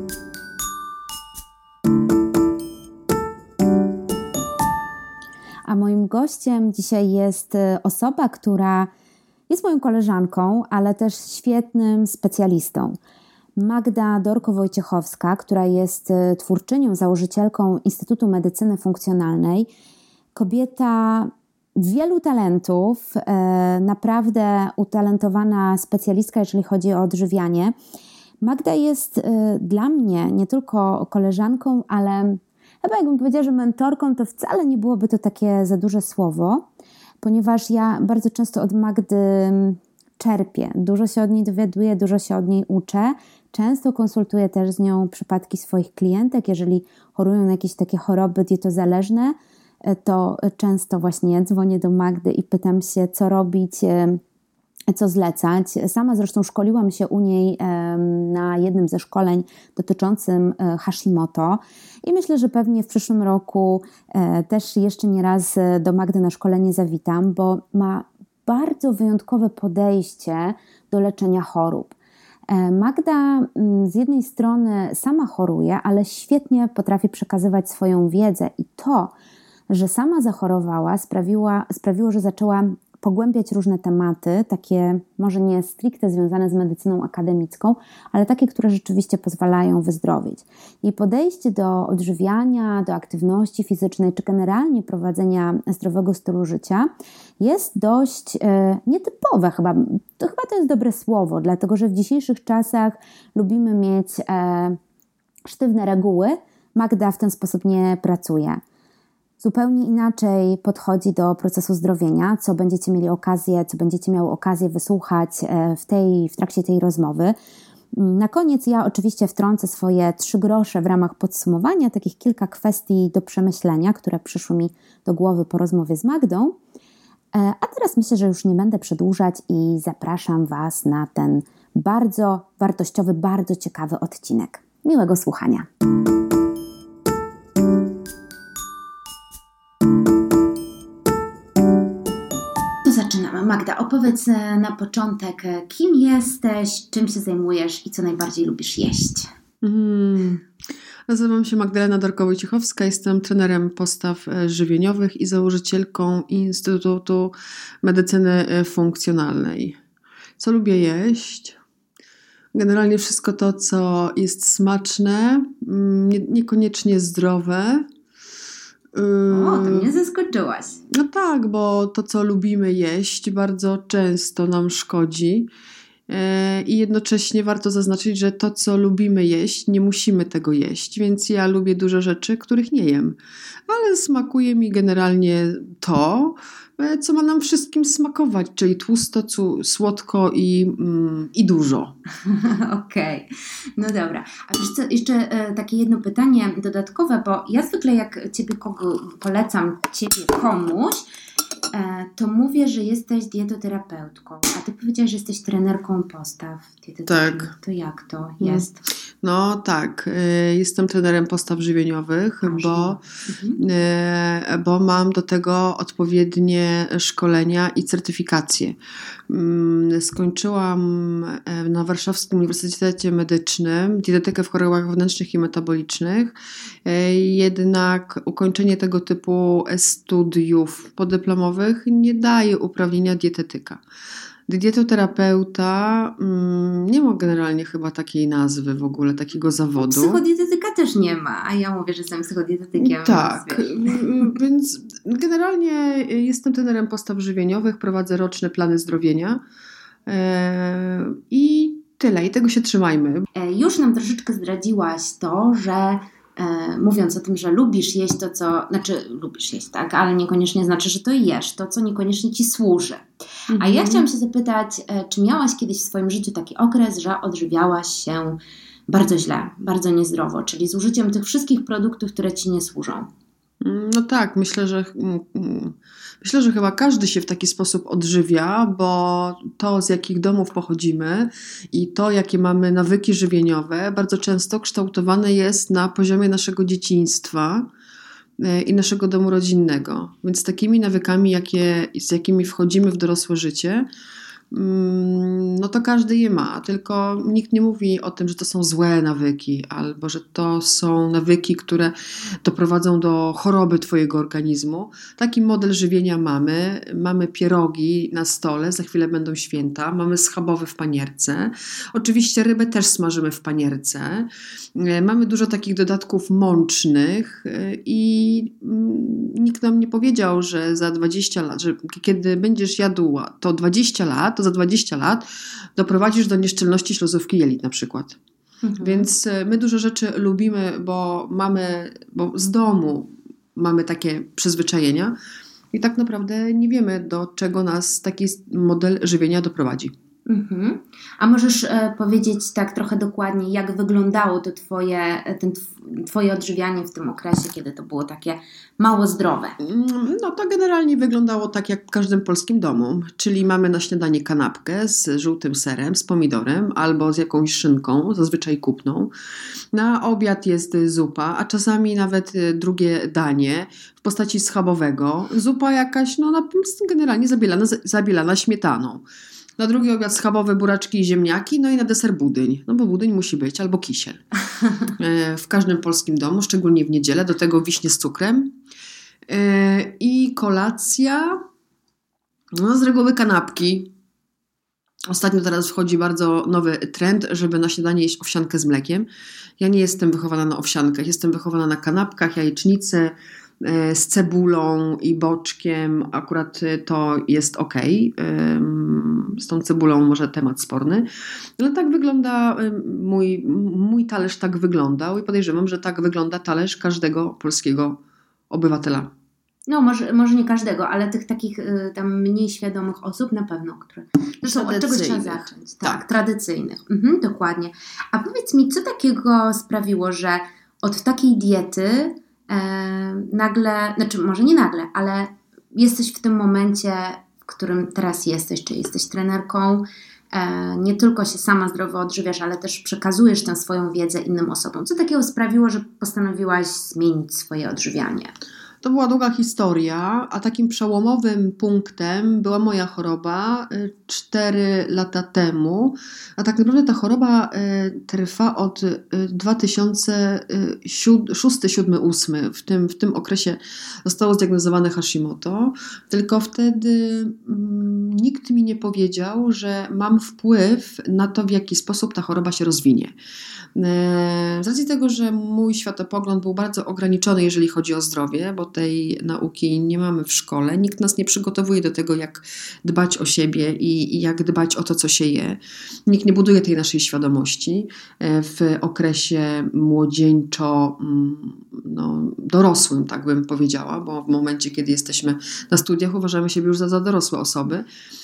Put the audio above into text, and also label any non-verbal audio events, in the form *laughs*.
A moim gościem dzisiaj jest e, osoba, która jest moją koleżanką, ale też świetnym specjalistą. Magda Dorko-Wojciechowska, która jest e, twórczynią, założycielką Instytutu Medycyny Funkcjonalnej. Kobieta wielu talentów, e, naprawdę utalentowana specjalistka, jeżeli chodzi o odżywianie. Magda jest dla mnie nie tylko koleżanką, ale Chyba jakbym powiedziała, że mentorką, to wcale nie byłoby to takie za duże słowo, ponieważ ja bardzo często od Magdy mm, czerpię. Dużo się od niej dowiaduję, dużo się od niej uczę. Często konsultuję też z nią przypadki swoich klientek. Jeżeli chorują na jakieś takie choroby dietozależne, e, to często właśnie dzwonię do Magdy i pytam się, co robić co zlecać. Sama zresztą szkoliłam się u niej na jednym ze szkoleń dotyczącym e, Hashimoto i myślę, że pewnie w przyszłym roku e, też jeszcze nie raz e, do Magdy na szkolenie zawitam, bo ma bardzo wyjątkowe podejście do leczenia chorób. Magda mm, z jednej strony sama choruje, ale świetnie potrafi przekazywać swoją wiedzę i to, że sama zachorowała, sprawiła, sprawiło, że zaczęła pogłębiać różne tematy, takie może nie stricte związane z medycyną akademicką, ale takie, które rzeczywiście pozwalają wyzdrowieć. Jej podejście do odżywiania, do aktywności fizycznej, czy generalnie prowadzenia zdrowego stylu życia jest dość e, nietypowe, chyba to, chyba to jest dobre słowo, dlatego że w dzisiejszych czasach lubimy mieć e, sztywne reguły. Magda w ten sposób nie pracuje zupełnie inaczej podchodzi do procesu zdrowienia, co będziecie mieli okazję, co będziecie miały okazję wysłuchać e, w, tej, w trakcie tej rozmowy. Na koniec ja oczywiście wtrącę swoje trzy grosze w ramach podsumowania, takich kilka kwestii do przemyślenia, które przyszły mi do głowy po rozmowie z Magdą. E, a teraz myślę, że już nie będę przedłużać i zapraszam Was na ten bardzo wartościowy, bardzo ciekawy odcinek. Miłego słuchania. Magda, opowiedz e, na początek, e, kim jesteś, czym się zajmujesz i co najbardziej lubisz jeść? Mm. Nazywam się Magdalena Darkowo-Ciechowska, jestem trenerem postaw e, żywieniowych i założycielką Instytutu Medycyny Funkcjonalnej. Co lubię jeść? Generalnie wszystko to, co jest smaczne, mm, niekoniecznie zdrowe, o, to mnie zaskoczyłaś. No tak, bo to, co lubimy jeść, bardzo często nam szkodzi. E, I jednocześnie warto zaznaczyć, że to, co lubimy jeść, nie musimy tego jeść, więc ja lubię dużo rzeczy, których nie jem, ale smakuje mi generalnie to, E, co ma nam wszystkim smakować, czyli tłusto, słodko i, mm, i dużo. *laughs* Okej, okay. no dobra. A co, jeszcze e, takie jedno pytanie dodatkowe, bo ja zwykle jak Ciebie kogo polecam Ciebie komuś, to mówię, że jesteś dietoterapeutką, a ty powiedziałaś, że jesteś trenerką postaw Tak. To jak to jest? No tak, e, jestem trenerem postaw żywieniowych, bo, mhm. E, bo mam do tego odpowiednie szkolenia i certyfikacje. Mm, skończyłam na Warszawskim Uniwersytecie Medycznym dietetykę w chorobach wewnętrznych i metabolicznych, jednak ukończenie tego typu studiów podyplomowych nie daje uprawnienia dietetyka. Dietoterapeuta mm, nie ma generalnie chyba takiej nazwy w ogóle, takiego zawodu. Psychodietetyka też nie ma, a ja mówię, że jestem psychodietetykiem. Tak, więc generalnie jestem trenerem postaw żywieniowych, prowadzę roczne plany zdrowienia e, i tyle, i tego się trzymajmy. E, już nam troszeczkę zdradziłaś to, że mówiąc o tym, że lubisz jeść to, co, znaczy lubisz jeść, tak, ale niekoniecznie znaczy, że to jesz, to, co niekoniecznie ci służy. Mhm. A ja mhm. chciałam się zapytać, e, czy miałaś kiedyś w swoim życiu taki okres, że odżywiałaś się bardzo źle, bardzo niezdrowo, czyli z użyciem tych wszystkich produktów, które ci nie służą? No tak, myślę, że mm, mm, myślę, że chyba każdy się w taki sposób odżywia, bo to z jakich domów pochodzimy i to jakie mamy nawyki żywieniowe bardzo często kształtowane jest na poziomie naszego dzieciństwa e, i naszego domu rodzinnego. Więc takimi nawykami, jakie, z jakimi wchodzimy w dorosłe życie, Mm, no to każdy je ma, tylko nikt nie mówi o tym, że to są złe nawyki, albo że to są nawyki, które doprowadzą do choroby Twojego organizmu. Taki model żywienia mamy. Mamy pierogi na stole, za chwilę będą święta, mamy schabowy w panierce. Oczywiście rybę też smażymy w panierce. E, mamy dużo takich dodatków mącznych e, i mm, nikt nam nie powiedział, że za 20 lat, że kiedy będziesz jadł to 20 lat, to za 20 lat doprowadzisz do nieszczelności śluzówki jelit na przykład. Mhm. Więc e, my dużo rzeczy lubimy, bo mamy, bo z domu mamy takie przyzwyczajenia i tak naprawdę nie wiemy, do czego nas taki model żywienia doprowadzi. Mhm. A możesz e, powiedzieć tak trochę dokładniej, jak wyglądało to twoje, e, ten, twoje odżywianie w tym okresie, kiedy to było takie mało zdrowe? Mm, no to generalnie wyglądało tak jak w każdym polskim domu, czyli mamy na śniadanie kanapkę z żółtym serem, z pomidorem albo z jakąś szynką, zazwyczaj kupną. Na obiad jest zupa, a czasami nawet e, drugie danie w postaci schabowego. Zupa jakaś, no generalnie zabielana, zabielana śmietaną. Na drugi obiad schabowe buraczki i ziemniaki, no i na deser budyń. No bo budyń musi być, albo kisiel. *laughs* E, w każdym polskim domu, szczególnie w niedzielę, do tego wiśnie z cukrem. E, I kolacja, no z reguły kanapki. Ostatnio teraz wchodzi bardzo nowy trend, żeby na śniadanie jeść owsiankę z mlekiem. Ja nie jestem wychowana na owsiankach, jestem wychowana na kanapkach, jajecznicy, z cebulą i boczkiem, akurat to jest ok. Z tą cebulą może temat sporny. Ale tak wygląda mój, mój talerz, tak wyglądał i podejrzewam, że tak wygląda talerz każdego polskiego obywatela. No, może, może nie każdego, ale tych takich y, tam mniej świadomych osób na pewno, które. Zresztą od czegoś trzeba zacząć. Tak, tak. tradycyjnych. Mhm, dokładnie. A powiedz mi, co takiego sprawiło, że od takiej diety e, nagle, znaczy może nie nagle, ale jesteś w tym momencie, w którym teraz jesteś, czy jesteś trenerką, e, nie tylko się sama zdrowo odżywiasz, ale też przekazujesz tę swoją wiedzę innym osobom. Co takiego sprawiło, że postanowiłaś zmienić swoje odżywianie? To była długa historia, a takim przełomowym punktem była moja choroba 4 y, lata temu. A tak naprawdę ta choroba y, trwa od 2006, 2007, 2008. W tym, w tym okresie zostało zdiagnozowane Hashimoto. Tylko wtedy mm, nikt mi nie powiedział, że mam wpływ na to, w jaki sposób ta choroba się rozwinie. E, z racji tego, że mój światopogląd był bardzo ograniczony, jeżeli chodzi o zdrowie, bo tej nauki nie mamy w szkole, nikt nas nie przygotowuje do tego, jak dbać o siebie i, i jak dbać o to, co się je. Nikt nie buduje tej naszej świadomości e, w okresie młodzieńczo mm, no, dorosłym, tak bym powiedziała, bo w momencie, kiedy jesteśmy na studiach, uważamy siebie już za, za dorosłe osoby.